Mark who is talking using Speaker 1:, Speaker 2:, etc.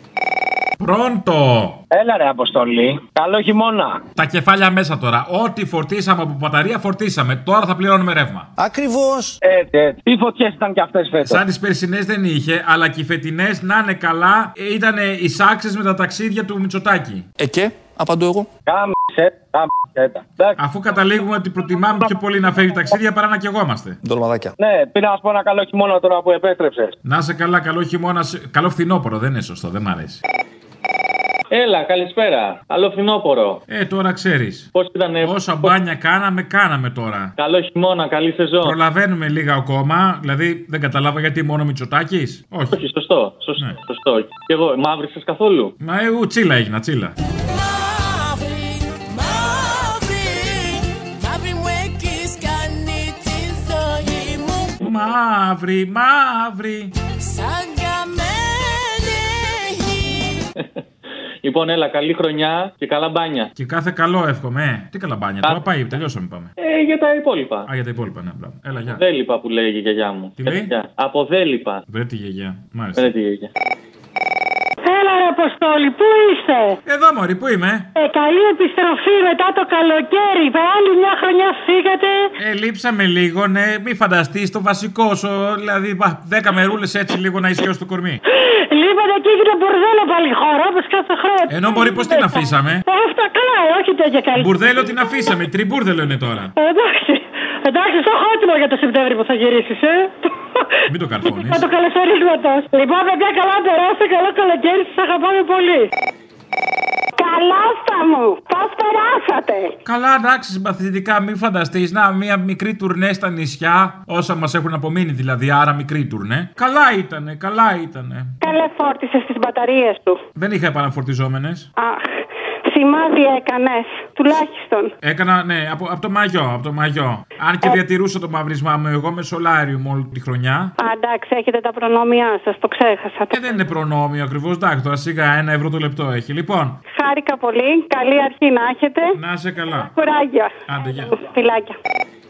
Speaker 1: Πρόντο!
Speaker 2: Έλα ρε Αποστολή. Καλό χειμώνα.
Speaker 1: Τα κεφάλια μέσα τώρα. Ό,τι φορτίσαμε από μπαταρία φορτίσαμε. Τώρα θα πληρώνουμε ρεύμα.
Speaker 3: Ακριβώ.
Speaker 4: Ε,
Speaker 2: Έτσι, έτσι. Τι φωτιέ ήταν και αυτέ φέτο.
Speaker 1: Σαν τι περσινέ δεν είχε, αλλά και οι φετινέ να είναι καλά, ήταν οι σάξε με τα ταξίδια του Μητσοτάκη.
Speaker 3: Ε, και, απαντώ εγώ.
Speaker 2: Κάμισε, κάμισε τα. Εντάξει.
Speaker 1: Αφού καταλήγουμε ότι προτιμάμε πιο πολύ να φεύγει ταξίδια παρά να κεγόμαστε.
Speaker 3: Ντολμαδάκια.
Speaker 2: Ναι, πήρα να σου πω ένα καλό χειμώνα τώρα που επέστρεψε.
Speaker 1: Να σε καλά, καλό χειμώνα. σε- Καλό φθινόπωρο, δεν είναι σωστό, δεν μ' αρέσει.
Speaker 4: Έλα, καλησπέρα. Καλό φθινόπωρο.
Speaker 1: Ε, τώρα ξέρει.
Speaker 4: Πώ ήταν, ε,
Speaker 1: Όσα
Speaker 4: πώς-
Speaker 1: μπάνια κάναμε, κάναμε τώρα.
Speaker 4: Καλό χειμώνα, καλή σεζόν.
Speaker 1: Προλαβαίνουμε λίγα ακόμα, δηλαδή δεν καταλάβα γιατί μόνο Μητσοτάκη. Όχι.
Speaker 4: Όχι, σωστό. Σωστό.
Speaker 1: Ναι.
Speaker 4: σωστό. Και εγώ, μαύρησε καθόλου.
Speaker 1: Μα εγώ τσίλα έγινα, τσίλα.
Speaker 5: Μαύρη, μαύρη, μαύρη μου έχεις κάνει τη ζωή μου
Speaker 1: Μαύρη, μαύρη.
Speaker 5: σαν καμένη γη.
Speaker 4: Λοιπόν, έλα, καλή χρονιά και καλά μπάνια.
Speaker 1: Και κάθε καλό εύχομαι. ε. Τι καλαμπάνια, τώρα πάει, τελειώσαμε πάμε.
Speaker 4: Ε, για τα υπόλοιπα.
Speaker 1: Α, για τα υπόλοιπα, ναι, μπράβο. Έλα, γεια.
Speaker 4: Δέλυπα που λέει η γιαγιά μου.
Speaker 1: Τι λέει?
Speaker 4: Ε, γεια. Από δέλυπα.
Speaker 1: Βρε τη γιαγιά, μάλιστα.
Speaker 4: Δεν τη γιαγιά.
Speaker 6: Έλα ρε Αποστόλη, πού είστε.
Speaker 1: Εδώ, Μωρή, πού είμαι.
Speaker 6: Ε, καλή επιστροφή μετά το καλοκαίρι. Άλλη μια χρονιά φύγατε.
Speaker 1: Ε, λείψαμε λίγο, ναι, μη φανταστεί το βασικό σου. Δηλαδή, μπα, δέκα μερούλε έτσι λίγο να ισχυώσει το κορμί.
Speaker 6: Λείπατε και έγινε μπουρδέλο πάλι η χώρα, όπως κάθε χρόνο.
Speaker 1: Ενώ μπορεί πω Λοιπόν, την αφήσαμε.
Speaker 6: Ε, Αυτά καλά, ε, όχι τέτοια καλή.
Speaker 1: Μπουρδέλο την αφήσαμε, τριμπούρδελο είναι τώρα.
Speaker 6: Ε, εντάξει, εντάξει, στο χώτινο για το Σεπτέμβριο που θα γυρίσεις, ε.
Speaker 1: Μην το καρφώνει.
Speaker 6: Με το καλωσορίσματο. Λοιπόν, παιδιά, καλά περάστε, καλό καλοκαίρι, σας αγαπάμε πολύ. Καλάστα μου, πώς περάσατε.
Speaker 1: Καλά, εντάξει, συμπαθητικά, μην φανταστεί. Να, μία μικρή τουρνέ στα νησιά. Όσα μα έχουν απομείνει δηλαδή, άρα μικρή τουρνέ. Καλά ήτανε, καλά ήτανε.
Speaker 6: Καλέ φόρτισες τις μπαταρίες του.
Speaker 1: Δεν είχα επαναφορτιζόμενε.
Speaker 6: Αχ, σημάδι έκανες, τουλάχιστον.
Speaker 1: Έκανα, ναι, από, από το μαγιό, από το μαγιό. Αν
Speaker 6: Ε.
Speaker 1: και διατηρούσα το μαύρισμά μου εγώ με σολάριου όλη τη χρονιά.
Speaker 6: Α, εντάξει, έχετε τα προνόμια σας, το ξέχασα.
Speaker 1: Και δεν είναι προνόμιο ακριβώ, εντάξει, τώρα σιγά ένα ευρώ το λεπτό έχει. Λοιπόν,
Speaker 6: Χάρηκα πολύ, καλή αρχή να έχετε.
Speaker 1: να είσαι καλά.
Speaker 6: Κουράγια.
Speaker 1: Άντε, γεια.
Speaker 6: Φιλάκια.